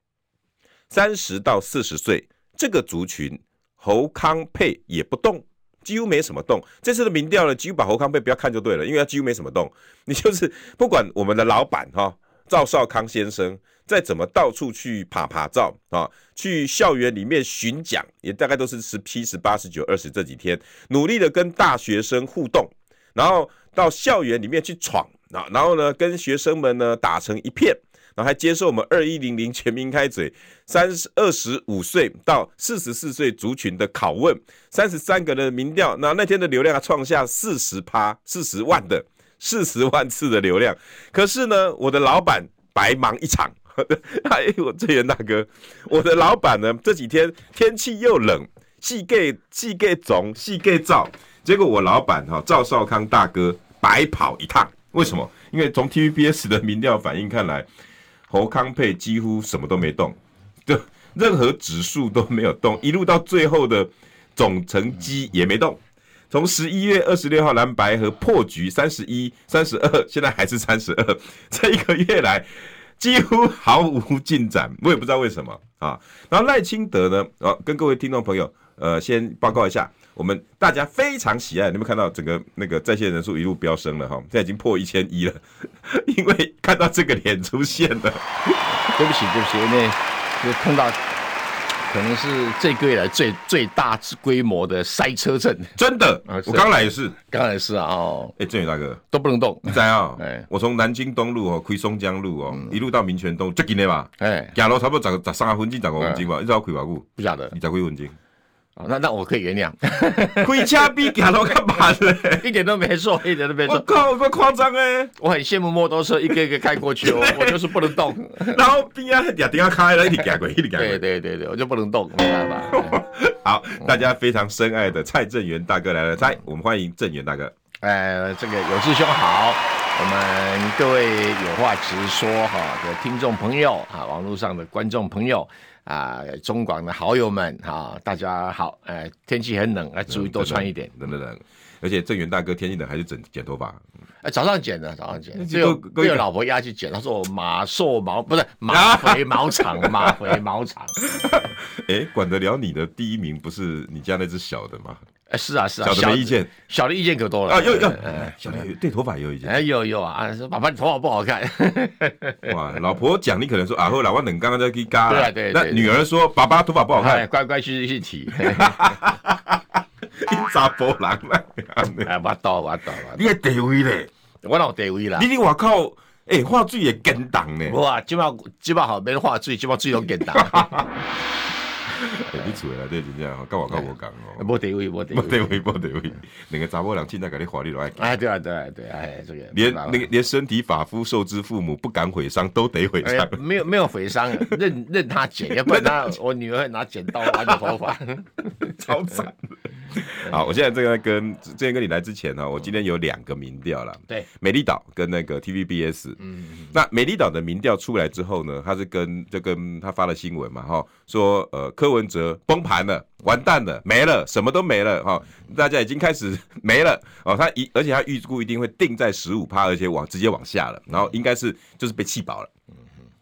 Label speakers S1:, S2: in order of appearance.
S1: 三十到四十岁这个族群，侯康配也不动，几乎没什么动。这次的民调呢，几乎把侯康配不要看就对了，因为他几乎没什么动。你就是不管我们的老板哈、赵少康先生再怎么到处去爬爬照啊，去校园里面巡讲，也大概都是十七、十八、十九、二十这几天，努力的跟大学生互动，然后到校园里面去闯啊，然后呢跟学生们呢打成一片。然后还接受我们二一零零全民开嘴三十二十五岁到四十四岁族群的拷问，三十三个人的民调，那那天的流量还创下四十趴四十万的四十万次的流量。可是呢，我的老板白忙一场。 哎，我志远大哥，我的老板呢？这几天天气又冷，细给细给总细给照，结果我老板哈赵少康大哥白跑一趟。为什么？因为从 TVBS 的民调反应看来，侯康佩几乎什么都没动，就任何指数都没有动，一路到最后的总成绩也没动。从十一月二十六号蓝白和破局三十一、三十二，现在还是三十二，这一个月来几乎毫无进展，我也不知道为什么啊。然后赖清德呢，啊，跟各位听众朋友，呃，先报告一下，我们大家非常喜爱，你有没有看到整个那个在线人数一路飙升了哈，现在已经破一千一了， 因为看到这个脸出现了。
S2: 对不起，对不起，因为就碰到可能是这个月来最最大规模的塞车阵，
S1: 真的
S2: 啊，是
S1: 我刚来也是。
S2: 刚才是啊，哦，
S1: 哎、郑宇大哥，
S2: 都不能动，
S1: 你知道哦
S2: 哎嗯
S1: 我从南京东路哦，开松江路哦，一路到民权东，最近的吧，
S2: 哎，
S1: 走路差不多十十三分钟、十五分钟吧，你知道开偌久？
S2: 不晓得
S1: 你十几分钟？
S2: 啊，那那我可以原谅， 哎
S1: 开车比走路较慢嘞！
S2: 一点都没错，一点都没
S1: 我
S2: 错，
S1: 靠，有够夸张哎！
S2: 我很羡慕摩托车一个一个开过去，哦我我就是不能动，
S1: 然后边啊，也顶啊开了，一直行过，一直
S2: 对嗯
S1: 行
S2: 对对对，我就不能动，没办法，
S1: 过。好，大家非常深爱的蔡正元大哥来
S2: 嗯
S1: 了，蔡，我们欢迎正元大哥。
S2: 哎，这个有志兄好。我们各位有话直说哈的听众朋友啊，网络上的观众朋友啊，中广的好友们啊，大家好！哎，天气很冷，哎，注意多穿 一点。
S1: 等等等，而且正元大哥天气冷还是剪剪头发，
S2: 哎，早上剪的，早上剪的，
S1: 这
S2: 被我
S1: 个
S2: 被我老婆压去剪，她说我马瘦毛不是马 肥毛长，马肥毛长。
S1: 哎、管得了你的第一名不是你家那只小的吗？
S2: 哎，是啊是啊，
S1: 小的没意见
S2: 小的意见可多了
S1: 啊，有有
S2: 哎，
S1: 小的有对头发也有意见。
S2: 哎有有啊，说爸爸你头发不好看，
S1: 哇，老婆讲你可能说啊，后来我冷刚刚在给嘎
S2: 对
S1: 啦
S2: 啊对
S1: 那
S2: 对
S1: 女儿说爸爸头发不好
S2: 哎
S1: 看，
S2: 乖乖去哎去剃，
S1: 你查波人来，
S2: 哎，我到我到我
S1: 你的地位咧，
S2: 我哪有地位啦啊
S1: 你。你外口诶，话剧也跟档呢，
S2: 哇，今晚今晚好没话最，今晚最都简单，
S1: 欸你出来对真正吼，跟我跟我讲哦，
S2: 没地位没地
S1: 不
S2: 位。
S1: 地位不地位，两个查某人凊彩给你话你都爱。
S2: 哎，对啊对啊对啊，哎这个
S1: 连
S2: 没办法
S1: 那个连身体发肤受之父母不敢毁伤都得毁
S2: 哎
S1: 伤，，
S2: 没有没有毁伤，啊任任他剪，要不然他我女儿会拿剪刀挖你头发。
S1: 超惨的。
S2: 哎
S1: 好，我现在这个跟之前跟你来之前呢、我今天有两个民调了，
S2: 对，
S1: 美丽岛跟那个 TVBS，
S2: 嗯，
S1: 那美丽岛的民调出来之后呢，他是跟就跟他发了新闻嘛，哈，说呃柯文哲崩盘了，完蛋了，没了，什么都没了哈，大家已经开始没了哦，他一而且他预估一定会定在十五趴，而且往直接往下了，然后应该是就是被气饱了。